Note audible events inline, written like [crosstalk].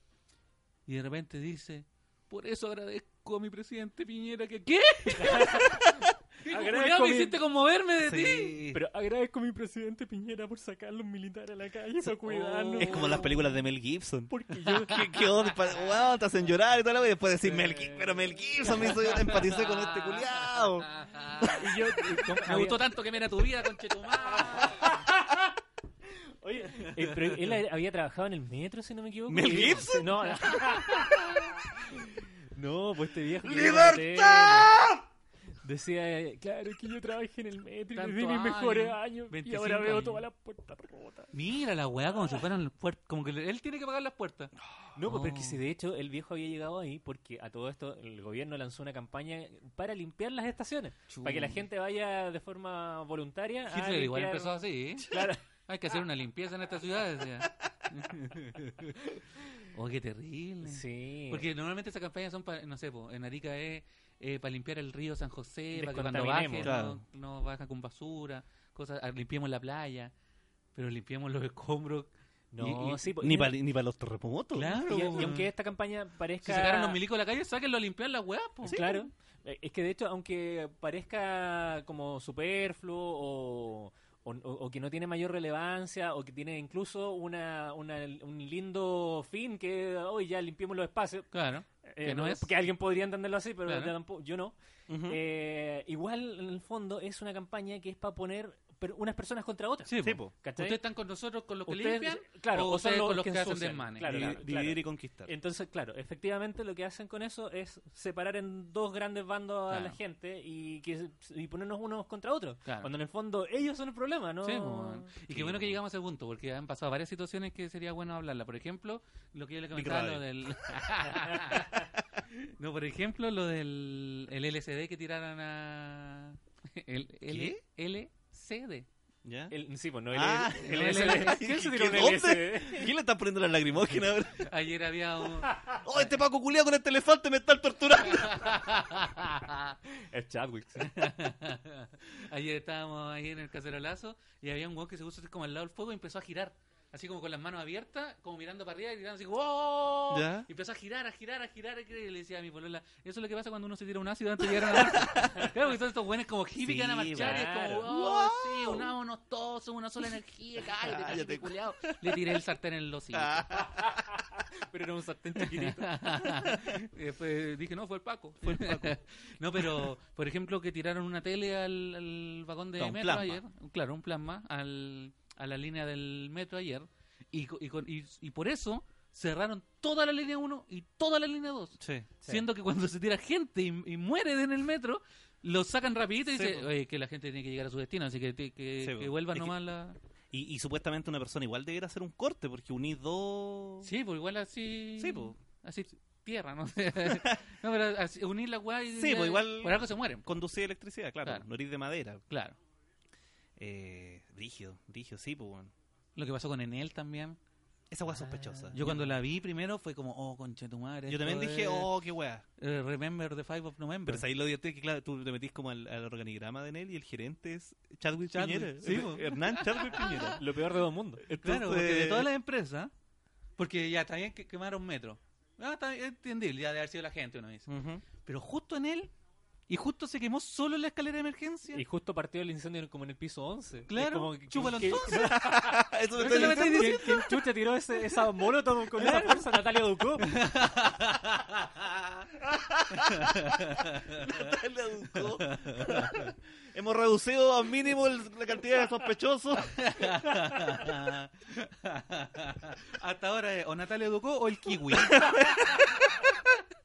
Y de repente dice, por eso agradezco a mi presidente Piñera que... [laughs] ¿Qué? ¿Qué Agradezco culiao me mi- hiciste conmoverme de ti? Sí. Pero agradezco a mi presidente Piñera por sacar a los militares a la calle para Oh. cuidarnos. Es como las películas de Mel Gibson. Porque yo... ¿Qué, qué onda? Pa- Wow, te hacen llorar y todo lo y después decir Mel Gibson, pero Mel Gibson me hizo yo empaticé con este culiao. y yo [laughs] Me gustó tanto que me era tu vida, conchetumar. Oye, eh, pero él [laughs] ha- había trabajado en el metro, si no me equivoco. ¿Mel Y- Gibson? No, no. [laughs] No, pues este viejo. que ¡Libertad! Decía, eh, claro, es que yo trabajé en el metro y Tanto le di mis mejores año, años. Y 25 ahora veo años. todas las puertas rotas. Mira la weá como si fueran puertas. Como que él tiene que pagar las puertas. No, pues porque Oh. si de hecho el viejo había llegado ahí porque a todo esto el gobierno lanzó una campaña para limpiar las estaciones, para que la gente vaya de forma voluntaria. a Ah, Hitler igual limpiar- empezó así, ¿eh? Claro. Hay que hacer una limpieza en esta ciudad, [laughs] decía. oh, qué terrible. Sí. Porque normalmente esas campañas son para, no sé, po, en Arica es para limpiar el río San José, para que cuando baje Descontaminemos. Claro. no, no baja con basura, cosas, ah, limpiemos la playa, pero limpiemos los escombros. no, y- y- sí, pues, Ni y- para ni pa los terremotos. Claro. y- y aunque esta campaña Si parezca sacaron los milicos de la calle, sáquenlo a limpiar la weá, po. Claro. Eh, Es que de hecho, aunque parezca como superfluo o, o- o- o que no tiene mayor relevancia o que tiene incluso una, una- un lindo fin que hoy ya limpiemos los espacios, Claro. eh, Que no es. que alguien podría entenderlo así, pero Claro. ¿Mm? yo tampoco- yo no. Ujú. Eh, igual, en el fondo, es una campaña que es para poner per- unas personas contra otras. Sí, Sí, po. po. ¿cachai? Ustedes están con nosotros con los que Ustedes- limpian. claro, o o son ustedes los con los que que hacen ensucian, desmanes. claro, Divi- claro, dividir claro. y conquistar. Entonces, claro, efectivamente lo que hacen con eso es separar en dos grandes bandos a la Claro. gente y, que, y ponernos unos contra otros. Claro. Cuando en el fondo ellos son el problema, ¿no? Sí, po, weón. y Sí, qué bueno que po. llegamos a ese punto, porque han pasado varias situaciones que sería bueno hablarla. Por ejemplo, lo que yo le comentaba, Radio. lo del... [laughs] no, por ejemplo, lo del el LCD que tiraron a... [laughs] El, L- LCD. ¿Ya? El- sí, pues no, el, Ah, el- no, el- el- el- ¿Qué- ¿Quién se qué- tiró un dónde? LSD? ¿Quién le está poniendo la [laughs] lagrimógena ahora? Ayer había un... [laughs] ¡Oh, este Paco culiado con este elefante me está torturando! Es Chadwick. sí. Ayer estábamos ahí en el cacerolazo y había un weón que se puso así como al lado del fuego y empezó a girar. Así como con las manos abiertas, como mirando para arriba y gritando así, ¡wow! Ya. Y empezó a girar, a girar, a girar. Y le decía a mi polola, eso es lo que pasa cuando uno se tira un ácido antes de llegar a la marcha. claro, porque son estos buenos como hippies que van a Sí, marchar y es claro. como, ¡wow! Sí, unámonos todos, somos una sola energía, cállate, Cállate, cállate, cu- culiao. Le tiré el sartén en el hocico. Pero era un sartén chiquitito. Y después dije, no, fue el Paco. no, pero, por ejemplo, que tiraron una tele al, al vagón de Claro, un metro plasma. ayer. Claro, un plasma al, a la línea del metro ayer. Y, co- y, con- y- y por eso cerraron toda la línea 1 y toda la línea 2. Sí. Sí. Siendo que cuando se tira gente y, y muere en el metro, lo sacan rapidito y Sí, dicen, po. oye, que la gente tiene que llegar a su destino, así que, te- que, Sí, que po. vuelvan Es que- nomás la... Y, y supuestamente una persona igual debiera hacer un corte porque unís dos. Sí, pues igual así... Sí, po. Así tierra, no [laughs] sé. no, pero así, unir la weá y... Sí, ya- po, igual- Por algo se mueren. Conducir electricidad, claro. Claro. No erís de madera. Claro. Eh, rígido, rígido, sí, pues, weón. Lo que pasó con Enel también. Esa weá es sospechosa. Ah, Yo cuando la vi primero fue como, oh, conche tu madre. Yo también esto dije, es, oh, qué weá. eh, Remember the Five of November. Pero ahí lo divertido es que, claro, tú te metís como al, al organigrama de Nelly y el gerente es Chadwick, Chadwick, Piñera. sí, po. [laughs] Hernán Chadwick Piñera. Lo peor de dos mundos. Claro, porque Entonces, de todas las empresas, porque ya está bien que quemaron metro. Ah, está bien, entendible, ya de haber sido la gente, uno dice. Ujú. Pero justo en él, y justo se quemó solo en la escalera de emergencia. Y justo partió el incendio como en el piso 11. Claro, Es como que- chúpalo que- entonces. Eso me ¿Qué [laughs] le está diciendo. metí? ¿Quién, quién chucha tiró ese, esa molotov con esa fuerza Natalia Ducó? Dale, adulto. Hemos reducido a mínimo el- la cantidad de sospechosos. [laughs] Hasta ahora es o Natalia Ducó o el Kiwi. [laughs]